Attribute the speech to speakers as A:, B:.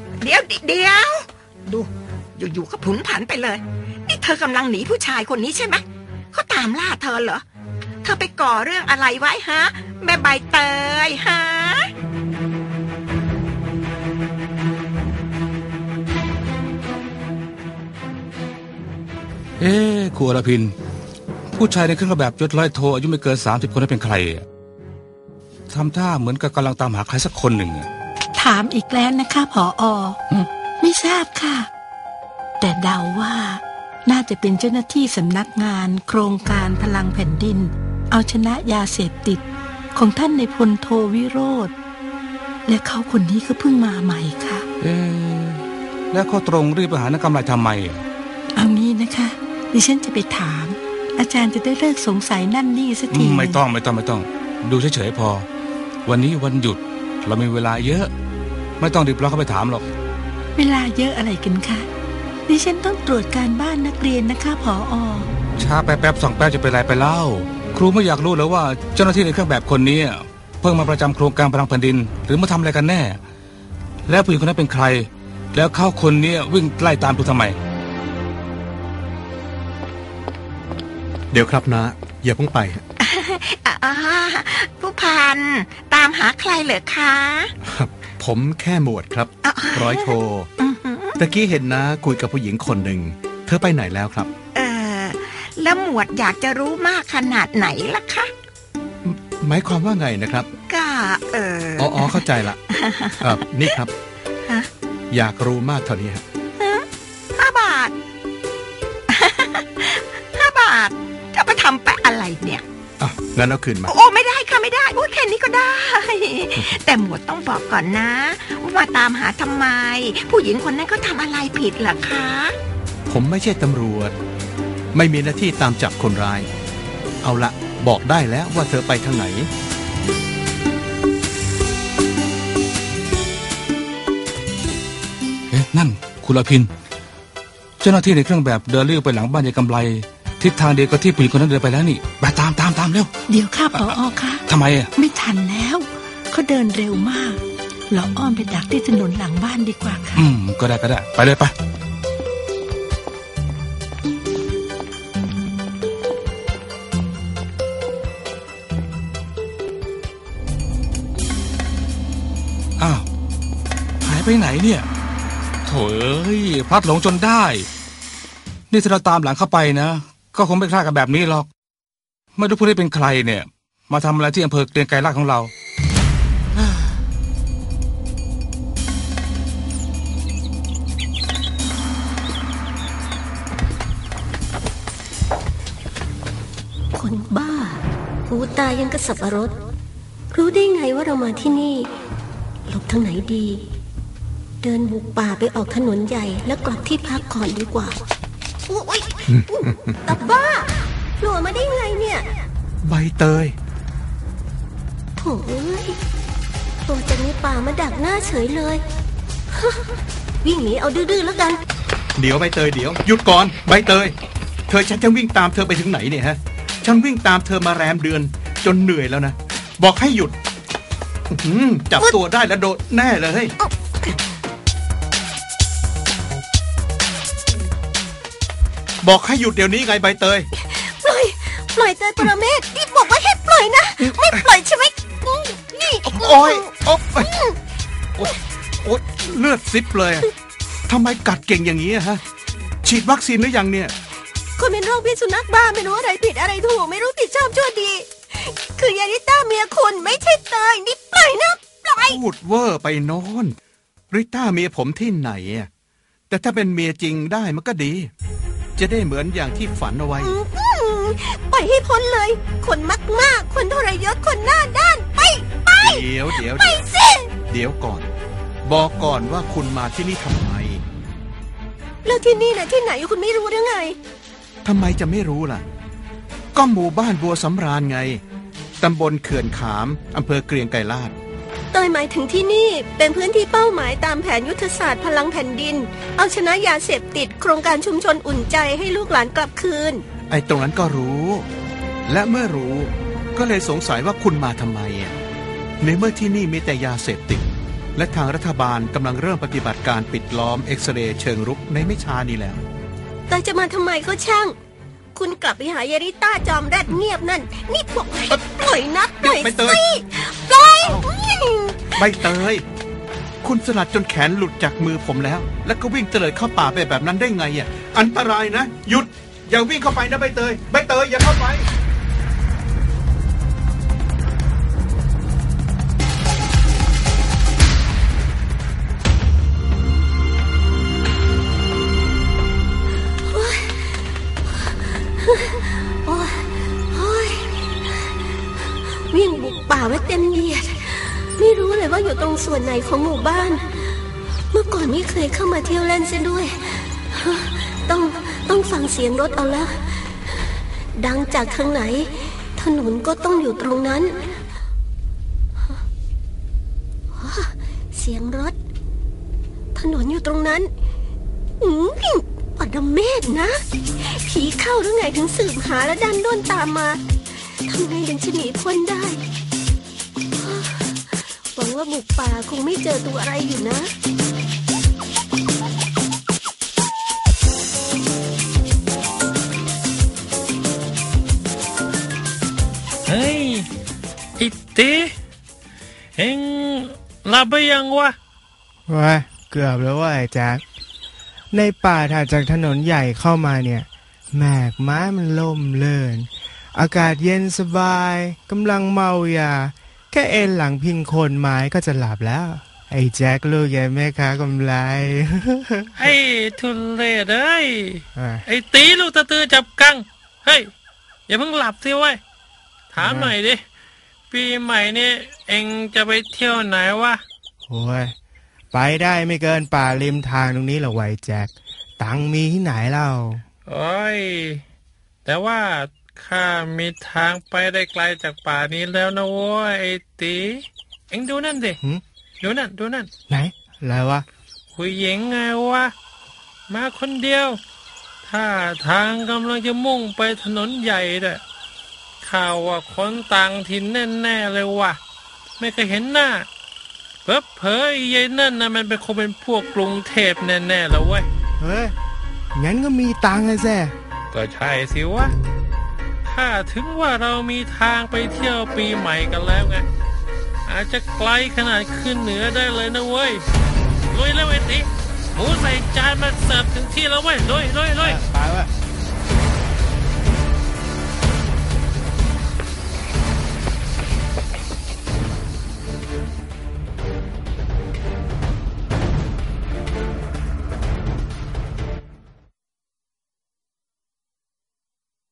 A: เดี๋ยวเดี๋ยว ดู อยู่ๆก็ผุนผันไปเลย นี่เธอกำลังหนีผู้ชายคนนี้ใช่ไหมเขาตามล่าเธอเหรอเธอไปก่อเรื่องอะไรไว้ฮะ แม่ใบเตยฮะ
B: เอ๊ะครูอรพิน ผู้ชายในเครื่องแบบยศร้อยโทอายุไม่เกินสามสิบคนนั้นเป็นใครอะทำท่าเหมือนกับกำลังตามหาใครสักคนหนึ่งอะ
C: ถามอีกแล้วนะคะผออ
B: อืม
C: ไม่ทราบค่ะ แต่เดาว่า น่าจะเป็นเจ้าหน้าที่สำนักงาน โครงการพลังแผ่นดิน เอาชนะยาเสพติด ของท่านในพลโทวิโรธและเขาคนนี้ก็เพิ่งมาใหม่ค่ะ
B: เอ๊ะแล้วเขาตรงรีบไปหานักกำไรทำไมอะ
C: เอางี้นะคะ ดิฉันจะไปถาม อาจารย์จะได้เลิกสงสัยนั่นนี่สัก
B: อื
C: ที
B: มไม่ต้องไม่ต้องไม่ต้อง ดูเฉยๆพอ วันนี้วันหยุดเรามีเวลาเยอะ ไม่ต้องรีบร้อนเข้าไปถามหรอก
C: เวลาเยอะอะไรกันคะ ดิฉันต้องตรวจการบ้านนักเรียนนะคะผออ
B: ช้าแป๊บๆสองแป๊บจะเป็นไรไปเล่า ครูไม่อยากรู้แล้วว่าเจ้าหน้าที่ในเครื่องแบบคนนี้ เพิ่งมาประจำโครงการพลังแผ่นดิน หรือมาทำอะไรกันแน่ แล้วผู้หญิงคนนั้นเป็นใคร แล้วเข้าคนนี้วิ่งไล่ตามดูทำไม
D: เดี๋ยวครับนะ อย่าเพิ่งไปฮะ
A: อ่าผู้พัน ตามหาใครเหรอคะ
D: ผมแค่หมวดครับ
A: อะ
D: ร้อยโท
A: อื้อหือ
D: ตะกี้เห็นนะ คุยกับผู้หญิงคนหนึ่ง เธอไปไหนแล้วครับ
A: เออแล้วหมวดอยากจะรู้มากขนาดไหนล่ะคะ
D: หมายความว่าไงนะครับ
A: ก็ เออ
D: อ๋ออ๋อเข้าใจละครับนี่ครับ
A: ฮะ
D: อยากรู้มากเท่านี้ฮะ
A: ห้าบาท ห้าบาท จะไปทำแปะอะไรเนี่ย
D: อะงั้นเอาคืนมา
A: โอ้ไม่ได้ค่ะไม่ได้ โอ้แค่นี้ก็ได้ แต่หมวดต้องบอกก่อนนะ ว่ามาตามหาทำไม ผู้หญิงคนนั้นเขาทำอะไรผิดเหรอคะ
D: ผมไม่ใช่ตำรวจ ไม่มีหน้าที่ตามจับคนร้าย เอาละบอกได้แล้วว่าเธอไปทางไหน
B: เอ๊ะนั่น คุณละพิน เจ้าหน้าที่ในเครื่องแบบเดินเลี้ยวไปหลังบ้านยายกำไร ทิศทางเดียวกับที่ผู้หญิงคนนั้นเดินไปแล้วนี่ไปตามตามตามเร็ว
C: เดี๋ยวค่ะผออคะ
B: ทำไมอะ
C: ไม่ทันแล้ว เขาเดินเร็วมาก เราอ้อมไปดักที่ถนนหลังบ้านดีกว่าค่ะ
B: อืม ก็ได้ก็ได้ ไปเลยไปอ้าวหายไปไหนเนี่ยโถเอ้ยพลัดหลงจนได้ นี่ถ้าเราตามหลังเข้าไปนะ ก็คงไม่คลาดกันแบบนี้หรอก ไม่รู้ผู้นี้เป็นใครเนี่ย มาทำอะไรที่อำเภอเกรียงไกรลาดของเรา
E: ตายังกระสับปะรดรู้ได้ไงว่าเรามาที่นี่หลบทางไหนดี เดินบุกป่าไปออกถนนใหญ่แล้วกลับที่พักก่อนดีกว่าอุ้ยตาบ้าโผล่มาได้ไงเนี่ย
D: ใบเตย
E: โถ่เอ้ยโผล่จากในป่ามาดักหน้าเฉยเลย วิ่งหนีเอาดื้อๆแล้วกัน
D: เดี๋ยวใบเตยเดี๋ยวหยุดก่อนใบเตย เธอฉันจะวิ่งตามเธอไปถึงไหนเนี่ยฮะ ฉันวิ่งตามเธอมาแรมเดือน จนเหนื่อยแล้วนะ บอกให้หยุดอื้อหือจับตัวได้แล้วโดนแน่เลย บอกให้หยุดเดี๋ยวนี้ไงใบเตย
E: ปล่อย ปล่อยเตยปรเมศนี่บอกว่าให้ปล่อยนะ ไม่ปล่อยใช่ไหมนี่
D: โอ้ยโอ๊ยโอ๊ยโอ๊ยเลือดซิบเลยอะทำไมกัดเก่งอย่างนี้อะฮะ ฉีดวัคซีนหรือยังเนี่ย
E: คนเป็นโรคพิษสุนัขบ้าไม่รู้อะไรผิดอะไรถูก ไม่รู้ผิดชอบชั่วดี คือยานิต้าเมียคุณไม่ใช่เตยนี่ปล่อยนะปล่อย
D: พูดเวอร์ไปโน้นริต้าเมียผมที่ไหนอะแต่ถ้าเป็นเมียจริงได้มันก็ดี จะได้เหมือนอย่างที่ฝันเอาไว้
E: อืมปล่อยให้พ้นเลย คนมากมากๆคนคนทรยศคนหน้าด้านไป ไป
D: เดี๋ยวเดี๋ยว
E: ไป
D: เดี๋ยว
E: สิ
D: เดี๋ยวก่อน บอกก่อนว่าคุณมาที่นี่ทำไม
E: แล้วที่นี่นะที่ไหนคุณไม่รู้หรือไง
D: ทำไมจะไม่รู้ล่ะ ก็หมู่บ้านบัวสำราญไง ตำบลเขื่อนขาม อำเภอเกรียงไกรลาด
E: เตยหมายถึงที่นี่เป็นพื้นที่เป้าหมายตามแผนยุทธศาสตร์พลังแผ่นดิน เอาชนะยาเสพติดโครงการชุมชนอุ่นใจให้ลูกหลานกลับคืน
D: ไอ้ตรงนั้นก็รู้ และเมื่อรู้ก็เลยสงสัยว่าคุณมาทำไมอะในเมื่อที่นี่มีแต่ยาเสพติด และทางรัฐบาลกำลังเริ่มปฏิบัติการปิดล้อมเอ็กซเรย์เชิงรุกในไม่ช้านี้แล้ว
E: เตยจะมาทำไมก็ช่าง คุณกลับไปหายาริต้าจอมแรดเงียบนั่น นี่บอกให้ปล่อยนะปล่อย
D: ไม่เตย
E: สิปล่อย
D: ใบเตย คุณสลัดจนแขนหลุดจากมือผมแล้ว แล้วก็วิ่งเตลิดเข้าป่าไปแบบนั้นได้ไงอะ อันตรายนะ หยุด อย่าวิ่งเข้าไปนะใบเตย ใบเตยอย่าเข้าไป
E: ว้เต็มเหยียด ไม่รู้เลยว่าอยู่ตรงส่วนไหนของหมู่บ้าน เมื่อก่อนไม่เคยเข้ามาเที่ยวเล่นเสียด้วย ต้องต้องฟังเสียงรถเอาแล้ว ดังจากทางไหน ถนนก็ต้องอยู่ตรงนั้น เสียงรถ ถนนอยู่ตรงนั้นอืมปดเมธนะ ผีเข้าหรือไงถึงสืบหาและดันด้นตามมาทำไงถึงจะหนีพ้นได้ งว่าบุกป่าคงไม่เจอตัวอะไรอยู่นะ
F: เฮ้ยไอิตีเอ็งหลับไปยังวะ
G: ว้ายเกือบแล้วว่าไอ้แจ๊คในป่าถัดจากถนนใหญ่เข้ามาเนี่ยแมกไม้มันล่มเลินอากาศเย็นสบายกำลังเมายา แค่เอ็นหลังพิงโคนไม้ก็จะหลับแล้ว ไอ้แจ็คลูกแย่แม่ค้ากำไร
F: ไอ้ทุเลศเอ้ย
G: อะ
F: ไอ้ตีลูกตะตือจับกัง เฮ้ย อย่าเพิ่งหลับสิเว้ย ถามหน่อยดิ ปีใหม่นี่เอ็งจะไปเที่ยวไหนวะ
G: โอ้ยไปได้ไม่เกินป่าริมทางตรงนี้หรอกไว้แจ็คตังค์มีที่ไหนเล่า
F: โอ้ยแต่ว่า ข้ามีทางไปได้ไกลจากป่านี้แล้วนะโว้ยไอ้ตีเอ็งดูนั่นดิ
G: หึ
F: ดูนั่นดูนั่น
G: ไหนอะไรวะ
F: ผู้หญิงไงวะมาคนเดียวถ้าทางกำลังจะมุ่งไปถนนใหญ่ด้วยข่าวว่าคนต่างถิ่นแน่ๆเลยวะไม่เคยเห็นหน้าเพิ่เพอๆยายนั่นนะมันเป็นคงเป็นพวกกรุงเทพแน่ๆแล้วเว้ย
G: เฮ้ยงั้นก็มีตังค์เลยแซ่
F: ก็ใช่สิวะ ถ้าถึงว่าเรามีทางไปเที่ยวปีใหม่กันแล้วไง อาจจะไกลขนาดขึ้นเหนือได้เลยนะเว้ยลุยแล้วเวทีหมูใส่จานมาเสิร์ฟถึงที่แล้วเว้ยลุยลุยลุย
G: ไปวะ